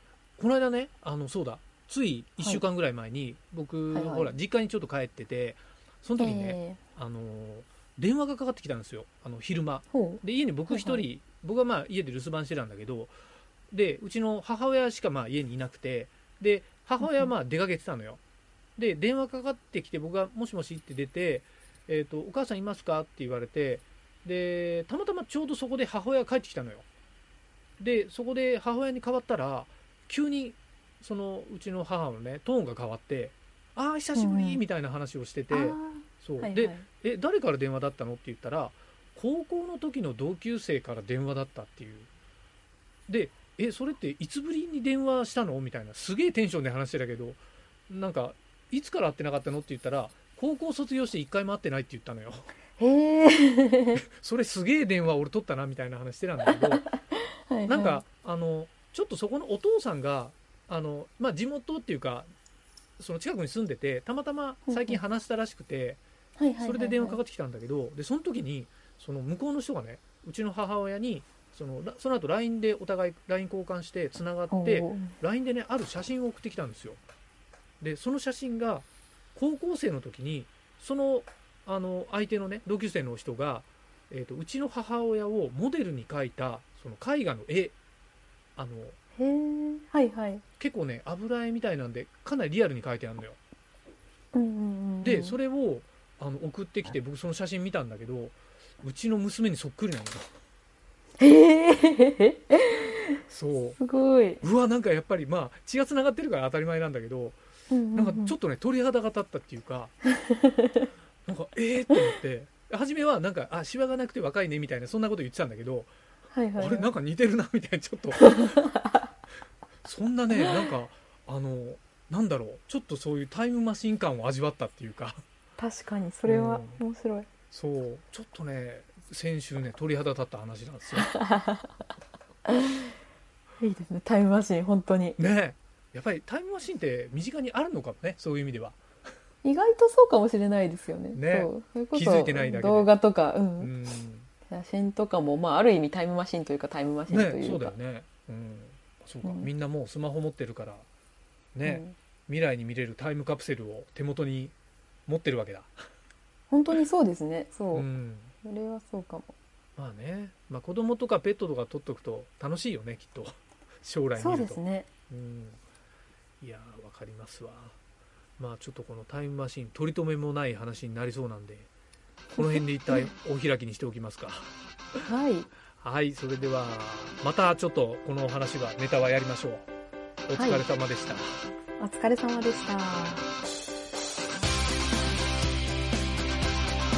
この間ねあのそうだつい1週間ぐらい前に、僕、はいはいほら実家にちょっと帰っててその時ね、えあの電話がかかってきたんですよあの昼間ーほで家に僕一人、はい僕はまあ家で留守番してたんだけどでうちの母親しかまあ家にいなくてで母親はまあ出かけてたのよで電話かかってきて僕が「もしもし」って出て「えー、とお母さんいますか?」って言われてでたまたまちょうどそこで母親が帰ってきたのよでそこで母親に代わったら急にそのうちの母のねトーンが変わって「ああ久しぶうんうり」んみたいな話をしてて、う。あそう、ーはいではいえ誰から電話だったのって言ったら高校の時の同級生から電話だったっていうでえそれっていつぶりに電話したのみたいなすげえテンションで話してたけどなんかいつから会ってなかったのって言ったら高校卒業して1回も会ってないって言ったのよ へえ。それすげえ電話俺取ったなみたいな話してたんだけどはいはいなんか、あのちょっとそこのお父さんがあの、まあ、地元っていうかその近くに住んでてたまたま最近話したらしくて、はいはいはいそれで電話かかってきたんだけど、でその時にその向こうの人がね、うちの母親にそのらその後 LINE でお互い LINE 交換してつながっおて、ー LINE でねある写真を送ってきたんですよ。でその写真が高校生の時にそのあの相手のね同級生の人が、えー、とうちの母親をモデルに描いたその絵画の絵あのへえ。はいはい。結構ね油絵みたいなんでかなりリアルに描いてあるのよ。うんうんうん。でそれをあの送ってきて僕その写真見たんだけどうちの娘にそっくりなのよへえ。そ すごい。ううわなんかやっぱりまあ血がつながってるから当たり前なんだけどななんかちょっとね鳥肌が立ったっていう かなんかええと思って初めはなんかあシワがなくて若いねみたいなそんなこと言ってたんだけど、はいはい、あれなんか似てるなみたいなち ょっとそんなねなんかあのなんだろうちょっとそういうタイムマシン感を味わったっていうか確かにそれは面白い、そうちょっとね先週ね鳥肌立った話なんですよいいですねタイムマシン本当にねえやっぱりタイムマシンって身近にあるのかもねそういう意味では意外とそうかもしれないですよねねそうそれこそ気づいてないだけで動画とか、ううんん写真とかも、まあ、ある意味タイムマシンというかタイムマシンとねいそううだよか、ねうんそうか、うんみんなもうスマホ持ってるからね、うん未来に見れるタイムカプセルを手元に持ってるわけだ本当にそうですねそう、うんそれはそうかもまあね、まあ、子供とかペットとか取っとくと楽しいよねきっと 将来そ見うるでとすねうん、いやーわかりますわまあちょっとこのタイムマシン取り留めもない話になりそうなんでこの辺で一体お開きにしておきますかはいはいそれではまたちょっとこのお話はネタはやりましょうお疲れ様でした、お疲れ様でした